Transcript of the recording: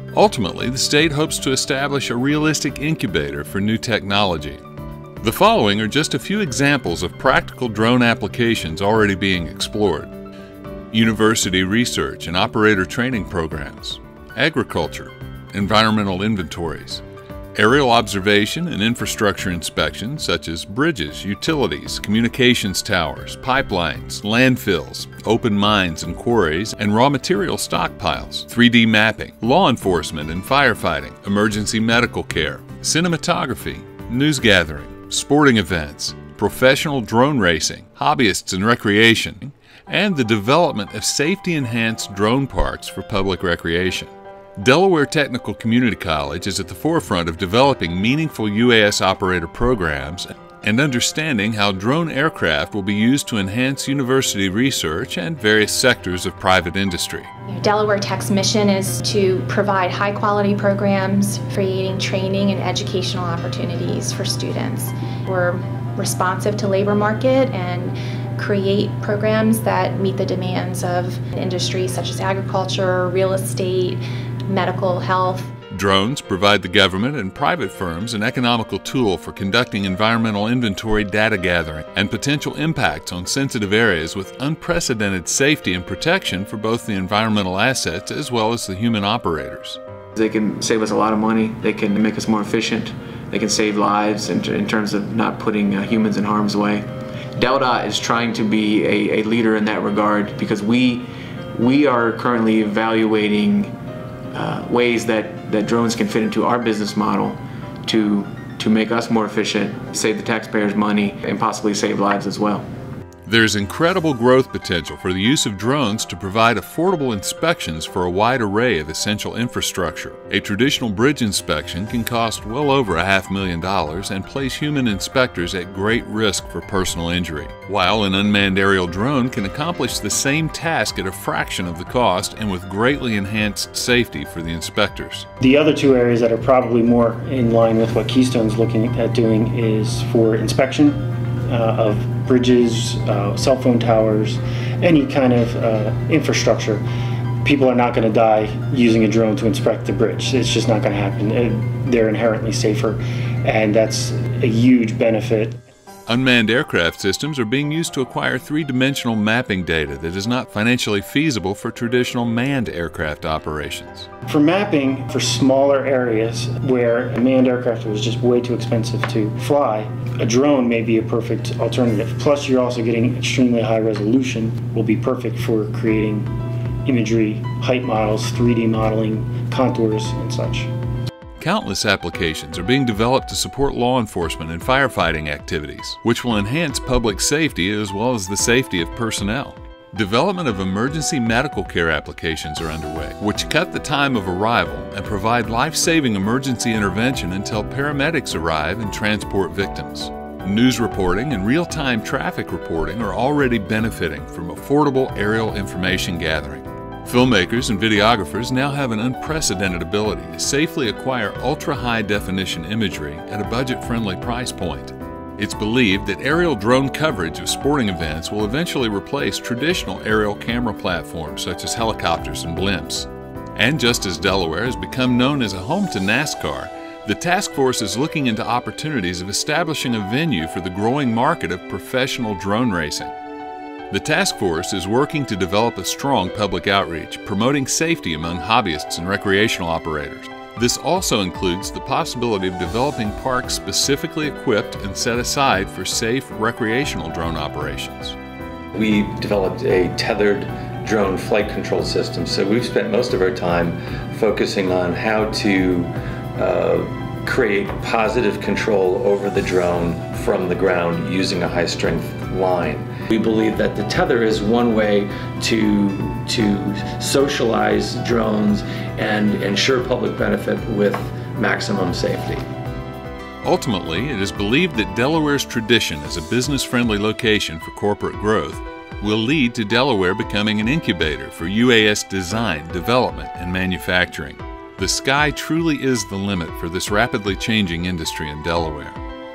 Ultimately, the state hopes to establish a realistic incubator for new technology. The following are just a few examples of practical drone applications already being explored university research and operator training programs, agriculture, environmental inventories, aerial observation and infrastructure inspection such as bridges, utilities, communications towers, pipelines, landfills, open mines and quarries, and raw material stockpiles, 3D mapping, law enforcement and firefighting, emergency medical care, cinematography, news gathering, sporting events, professional drone racing, hobbyists and recreation, and the development of safety enhanced drone parks for public recreation. Delaware Technical Community College is at the forefront of developing meaningful UAS operator programs and understanding how drone aircraft will be used to enhance university research and various sectors of private industry. Delaware Tech's mission is to provide high quality programs, creating training and educational opportunities for students. We're responsive to labor market and create programs that meet the demands of industries such as agriculture, real estate, medical health. Drones provide the government and private firms an economical tool for conducting environmental inventory data gathering and potential impacts on sensitive areas with unprecedented safety and protection for both the environmental assets as well as the human operators. They can save us a lot of money, they can make us more efficient, they can save lives in, in terms of not putting uh, humans in harm's way. DelDOT is trying to be a, a leader in that regard because we, we are currently evaluating uh, ways that, that drones can fit into our business model to, to make us more efficient, save the taxpayers money, and possibly save lives as well. There's incredible growth potential for the use of drones to provide affordable inspections for a wide array of essential infrastructure. A traditional bridge inspection can cost well over a half million dollars and place human inspectors at great risk for personal injury, while an unmanned aerial drone can accomplish the same task at a fraction of the cost and with greatly enhanced safety for the inspectors. The other two areas that are probably more in line with what Keystone's looking at doing is for inspection uh, of bridges, uh, cell phone towers, any kind of uh, infrastructure. People are not going to die using a drone to inspect the bridge. It's just not going to happen. They're inherently safer, and that's a huge benefit. Unmanned aircraft systems are being used to acquire three dimensional mapping data that is not financially feasible for traditional manned aircraft operations. For mapping for smaller areas where a manned aircraft was just way too expensive to fly, a drone may be a perfect alternative. Plus, you're also getting extremely high resolution, will be perfect for creating imagery, height models, 3D modeling, contours, and such. Countless applications are being developed to support law enforcement and firefighting activities, which will enhance public safety as well as the safety of personnel. Development of emergency medical care applications are underway, which cut the time of arrival and provide life saving emergency intervention until paramedics arrive and transport victims. News reporting and real time traffic reporting are already benefiting from affordable aerial information gathering. Filmmakers and videographers now have an unprecedented ability to safely acquire ultra high definition imagery at a budget friendly price point. It's believed that aerial drone coverage of sporting events will eventually replace traditional aerial camera platforms such as helicopters and blimps. And just as Delaware has become known as a home to NASCAR, the task force is looking into opportunities of establishing a venue for the growing market of professional drone racing. The task force is working to develop a strong public outreach, promoting safety among hobbyists and recreational operators. This also includes the possibility of developing parks specifically equipped and set aside for safe recreational drone operations. We developed a tethered drone flight control system, so we've spent most of our time focusing on how to uh, create positive control over the drone from the ground using a high strength line. We believe that the tether is one way to, to socialize drones and ensure public benefit with maximum safety. Ultimately, it is believed that Delaware's tradition as a business friendly location for corporate growth will lead to Delaware becoming an incubator for UAS design, development, and manufacturing. The sky truly is the limit for this rapidly changing industry in Delaware.